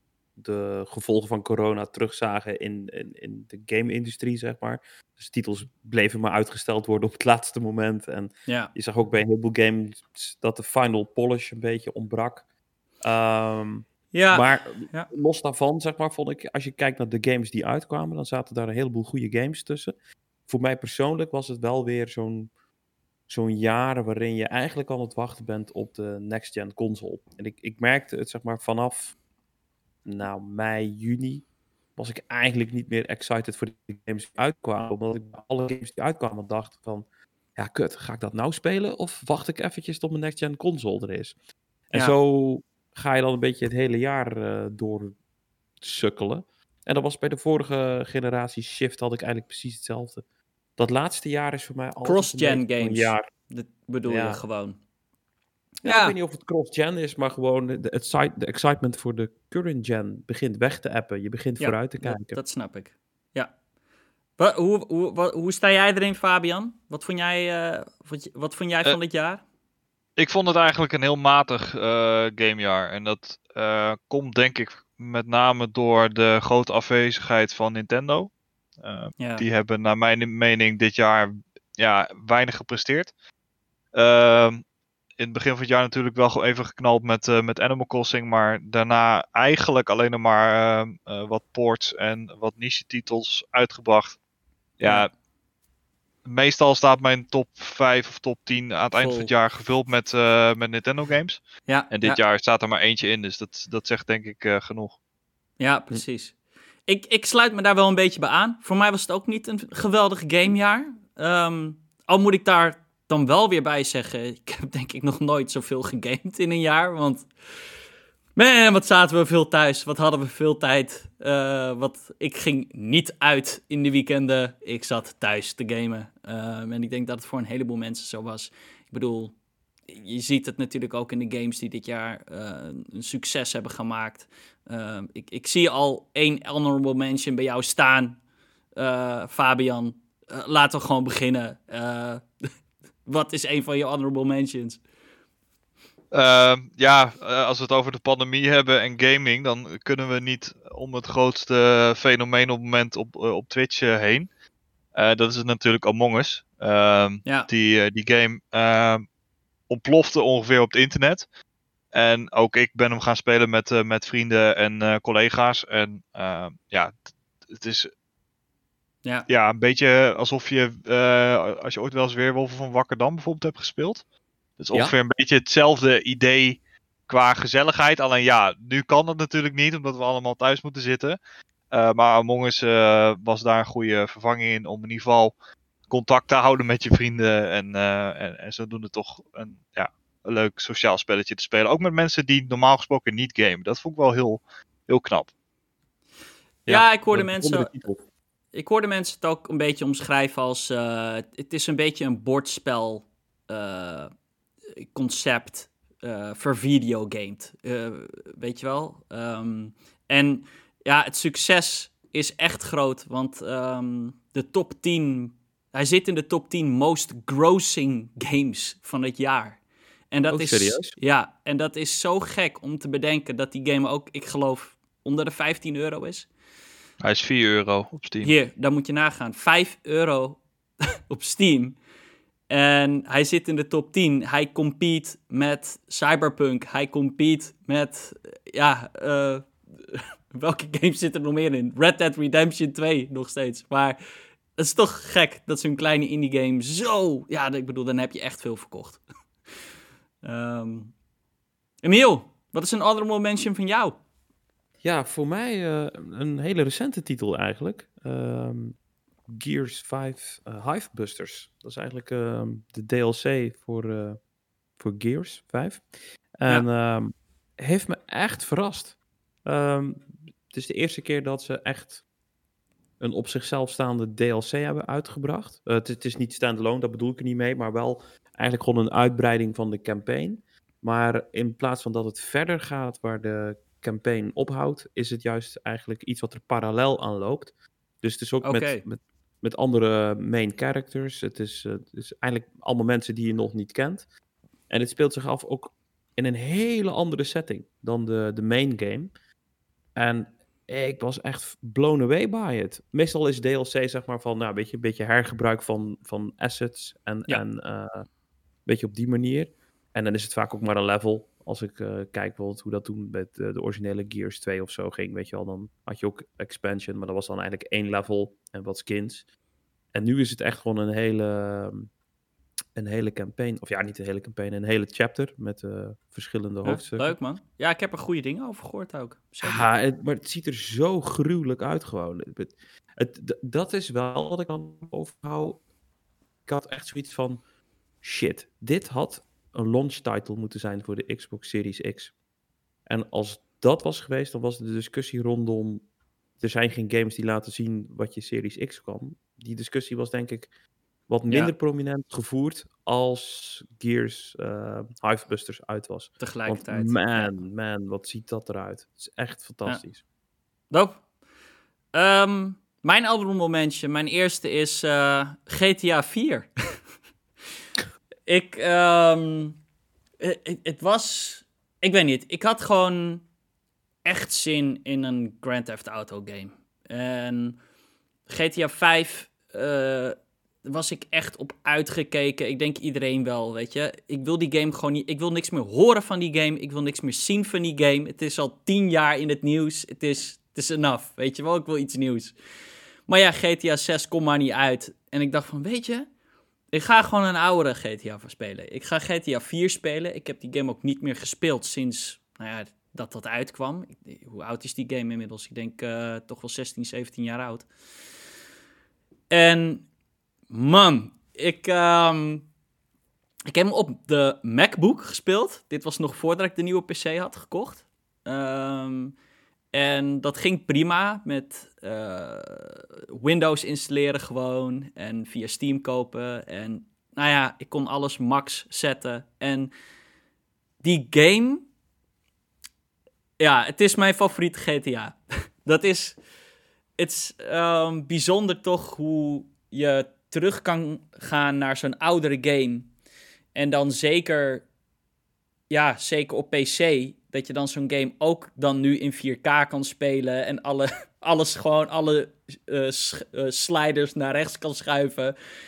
de gevolgen van corona terugzagen in, in, in de game-industrie, zeg maar. Dus titels bleven maar uitgesteld worden op het laatste moment. En ja. je zag ook bij een heleboel games dat de final polish een beetje ontbrak. Um, ja. Maar ja. los daarvan, zeg maar, vond ik, als je kijkt naar de games die uitkwamen, dan zaten daar een heleboel goede games tussen. Voor mij persoonlijk was het wel weer zo'n zo'n jaar waarin je eigenlijk aan het wachten bent op de next-gen console. En ik, ik merkte het, zeg maar, vanaf nou, mei, juni was ik eigenlijk niet meer excited voor de games die uitkwamen. Omdat ik bij alle games die uitkwamen dacht van, ja kut, ga ik dat nou spelen? Of wacht ik eventjes tot mijn next-gen console er is? En Ja. zo ga je dan een beetje het hele jaar eh door sukkelen. En dat was bij de vorige generatie Shift had ik eigenlijk precies hetzelfde. Dat laatste jaar is voor mij altijd Cross-gen games. jaar. Dat bedoel Ja. je gewoon. Ja, Ja. Ik weet niet of het cross-gen is, maar gewoon de, het site- de excitement voor de current gen begint weg te appen. Je begint Ja, vooruit te kijken. dat snap ik. Ja. Hoe, hoe, wa- hoe sta jij erin, Fabian? Wat vond jij, eh, wat, wat vond jij Eh, van dit jaar? Ik vond het eigenlijk een heel matig eh, gamejaar. En dat eh, komt denk ik met name door de grote afwezigheid van Nintendo. Eh, Ja. Die hebben naar mijn mening dit jaar ja, weinig gepresteerd. Ehm, in het begin van het jaar natuurlijk wel even geknald met, eh, met Animal Crossing. Maar daarna eigenlijk alleen nog maar ehm, eh, wat ports en wat niche titels uitgebracht. Ja, Ja. meestal staat mijn top 5 of top 10 aan het eind Vol. van het jaar gevuld met, met Nintendo games. ja, En dit ja, jaar staat er maar eentje in, dus dat, dat zegt denk ik genoeg. Ja, precies. Ik, ik sluit me daar wel een beetje bij aan. Voor mij was het ook niet een geweldig gamejaar. Ehm, al moet ik daar dan wel weer bij zeggen, ik heb denk ik nog nooit zoveel gegamed in een jaar. Want, man, wat zaten we veel thuis. Wat hadden we veel tijd. Eh, wat, ik ging niet uit in de weekenden. Ik zat thuis te gamen. Ehm, en ik denk dat het voor een heleboel mensen zo was. Ik bedoel, je ziet het natuurlijk ook in de games die dit jaar eh, een succes hebben gemaakt. Ehm, ik, ik zie al één honorable mention bij jou staan, eh, Fabian. Eh, laten we gewoon beginnen. Eh, wat is een van je honorable mentions? Ehm, ja, als we het over de pandemie hebben en gaming, dan kunnen we niet om het grootste fenomeen op het moment op, op Twitch heen. Dat is natuurlijk Among Us. Ehm, Ja, die, die game ontplofte ongeveer op het internet. En ook ik ben hem gaan spelen met, eh, met vrienden en eh, collega's. En ehm, ja, het is ja, ja, een beetje alsof je, eh, als je ooit wel eens Weerwolven van Wakkerdam bijvoorbeeld hebt gespeeld. Dat is Ja. ongeveer een beetje hetzelfde idee qua gezelligheid. Alleen ja, nu kan dat natuurlijk niet, omdat we allemaal thuis moeten zitten. Eh, maar Among Us eh, was daar een goede vervanging in om in ieder geval contact te houden met je vrienden. En, eh en, en zodoende toch een, ja, leuk sociaal spelletje te spelen. Ook met mensen die normaal gesproken niet gamen. Dat vond ik wel heel, heel knap. ja, ik hoorde mensen... Ik hoorde mensen het ook een beetje omschrijven als... eh, het is een beetje een bordspel eh, concept eh vervideogamed. Eh weet je wel? Ehm, en ja, het succes is echt groot, want ehm, de top 10... Hij zit in de top 10 most grossing games van het jaar. En dat is serieus? Ja, en dat is zo gek om te bedenken dat die game ook, ik geloof, onder de 15 euro is. Hij is 4 euro op Steam. Hier, daar moet je nagaan. 5 euro op Steam. En hij zit in de top 10. Hij compete met Cyberpunk. Hij compete met, eh, ja, eh, welke games zitten er nog meer in? Red Dead Redemption 2 nog steeds. Maar het is toch gek dat zo'n kleine indie game zo, ja, ik bedoel, dan heb je echt veel verkocht. Ehm Emiel, wat is een honorable mention van jou? Ja, voor mij eh, een hele recente titel eigenlijk. Ehm, Gears 5 uh, Hive Busters. Dat is eigenlijk ehm, de DLC voor, eh, voor Gears 5. En heeft me echt verrast. Het is de eerste keer dat ze echt een op zichzelf staande DLC hebben uitgebracht. Het, het, is niet standalone, dat bedoel ik er niet mee, maar wel eigenlijk gewoon een uitbreiding van de campaign. Maar in plaats van dat het verder gaat waar de campaign ophoudt, is het juist eigenlijk iets wat er parallel aan loopt. Dus het is ook met, met, met andere main characters. Het is, eh, het is eigenlijk allemaal mensen die je nog niet kent. En het speelt zich af ook in een hele andere setting dan de, de main game. En ik was echt blown away by it. Meestal is DLC zeg maar van, nou, weet je, een beetje hergebruik van, van assets en, Ja. en eh, beetje op die manier. En dan is het vaak ook maar een level. Als ik eh, kijk bijvoorbeeld hoe dat toen met eh, de originele Gears 2 of zo ging, weet je wel, dan had je ook expansion, maar dat was dan eigenlijk één level en wat skins. En nu is het echt gewoon een hele, een hele campaign, of ja, niet een hele campaign, een hele chapter met eh, verschillende Ja, hoofdstukken. leuk man. Ja, ik heb er goede dingen over gehoord ook. Ja, het, maar het ziet er zo gruwelijk uit gewoon. Het, het- dat is wel wat ik dan overhoud. Ik had echt zoiets van, shit, dit had een launch title moeten zijn voor de Xbox Series X. En als dat was geweest, dan was de discussie rondom, er zijn geen games die laten zien wat je Series X kan. Die discussie was denk ik wat minder prominent gevoerd als Gears eh Hivebusters uit was. Want Tegelijkertijd. man, Ja. man, wat ziet dat eruit. Het is echt fantastisch. Dope. Ehm, mijn mention, mijn eerste is eh, GTA 4. ik, ehm, het, het- het was, ik weet niet, ik had gewoon echt zin in een Grand Theft Auto game. En GTA 5 eh, was ik echt op uitgekeken. Ik denk iedereen wel, weet je. Ik wil die game gewoon niet, ik wil niks meer horen van die game. Ik wil niks meer zien van die game. Het is al tien jaar in het nieuws. Het is, het is enough, weet je wel. Ik wil iets nieuws. Maar ja, GTA 6 komt maar niet uit. En ik dacht van, weet je, ik ga gewoon een oudere GTA spelen. Ik ga GTA 4 spelen. Ik heb die game ook niet meer gespeeld sinds, nou ja, dat dat uitkwam. Hoe oud is die game inmiddels? Ik denk eh, toch wel 16, 17 jaar oud. En man, ik, ehm, ik heb hem op de MacBook gespeeld. Dit was nog voordat ik de nieuwe PC had gekocht. Ehm, en dat ging prima met eh, Windows installeren gewoon en via Steam kopen. En nou ja, ik kon alles max zetten. En die game, ja, het is mijn favoriete GTA. dat is, het is ehm, bijzonder toch hoe je terug kan gaan naar zo'n oudere game. En dan zeker, ja, zeker op PC, dat je dan zo'n game ook dan nu in 4K kan spelen en alle, alles gewoon, alle eh, sliders naar rechts kan schuiven.